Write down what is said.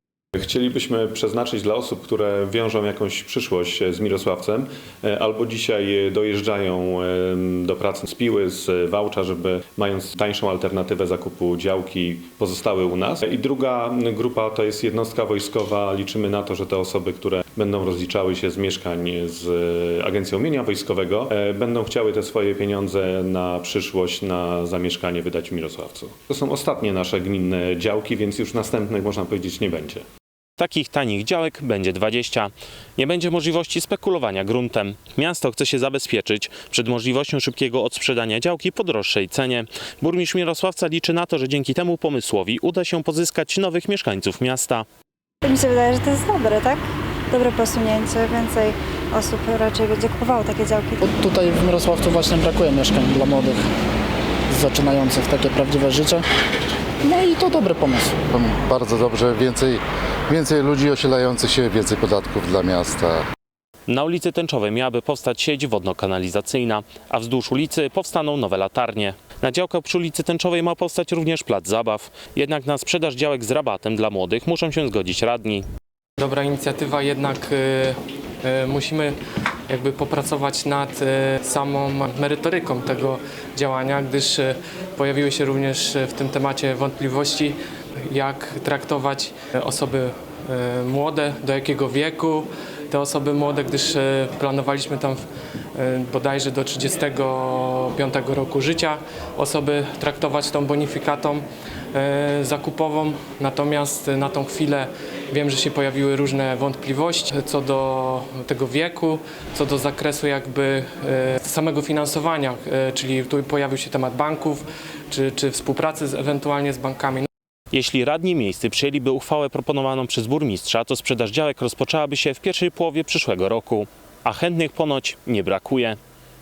Chcielibyśmy przeznaczyć dla osób, które wiążą jakąś przyszłość z Mirosławcem, e, albo dzisiaj e, dojeżdżają e, do pracy z Piły, z Wałcza, żeby mając tańszą alternatywę zakupu działki pozostały u nas. I druga grupa to jest jednostka wojskowa. Liczymy na to, że te osoby, które będą rozliczały się z mieszkań z e, Agencją Mienia Wojskowego, e, będą chciały te swoje pieniądze na przyszłość, na zamieszkanie wydać w Mirosławcu. To są ostatnie nasze gminne działki, więc już następnych można powiedzieć nie będzie. Takich tanich działek będzie 20. Nie będzie możliwości spekulowania gruntem. Miasto chce się zabezpieczyć przed możliwością szybkiego odsprzedania działki po droższej cenie. Burmistrz Mirosławca liczy na to, że dzięki temu pomysłowi uda się pozyskać nowych mieszkańców miasta. Mi się wydaje, że to jest dobre, tak? Dobre posunięcie. Więcej osób raczej będzie kupowało takie działki. Tutaj w Mirosławcu właśnie brakuje mieszkań dla młodych, zaczynających takie prawdziwe życie. No i to dobry pomysł. Bardzo dobrze, więcej, więcej ludzi osiedlających się, więcej podatków dla miasta. Na ulicy Tęczowej miałaby powstać sieć wodno-kanalizacyjna, a wzdłuż ulicy powstaną nowe latarnie. Na działkach przy ulicy Tęczowej ma powstać również plac zabaw. Jednak na sprzedaż działek z rabatem dla młodych muszą się zgodzić radni. dobra inicjatywa, jednak y, y, musimy jakby popracować nad y, samą merytoryką tego działania, gdyż y, pojawiły się również w tym temacie wątpliwości, jak traktować osoby y, młode, do jakiego wieku te osoby młode, gdyż y, planowaliśmy tam y, bodajże do 35 roku życia osoby traktować tą bonifikatą e, zakupową. Natomiast na tą chwilę wiem, że się pojawiły różne wątpliwości co do tego wieku, co do zakresu jakby e, samego finansowania, e, czyli tu pojawił się temat banków, czy, czy współpracy z, ewentualnie z bankami. Jeśli radni miejscy przyjęliby uchwałę proponowaną przez burmistrza, to sprzedaż działek rozpoczęłaby się w pierwszej połowie przyszłego roku. A chętnych ponoć nie brakuje.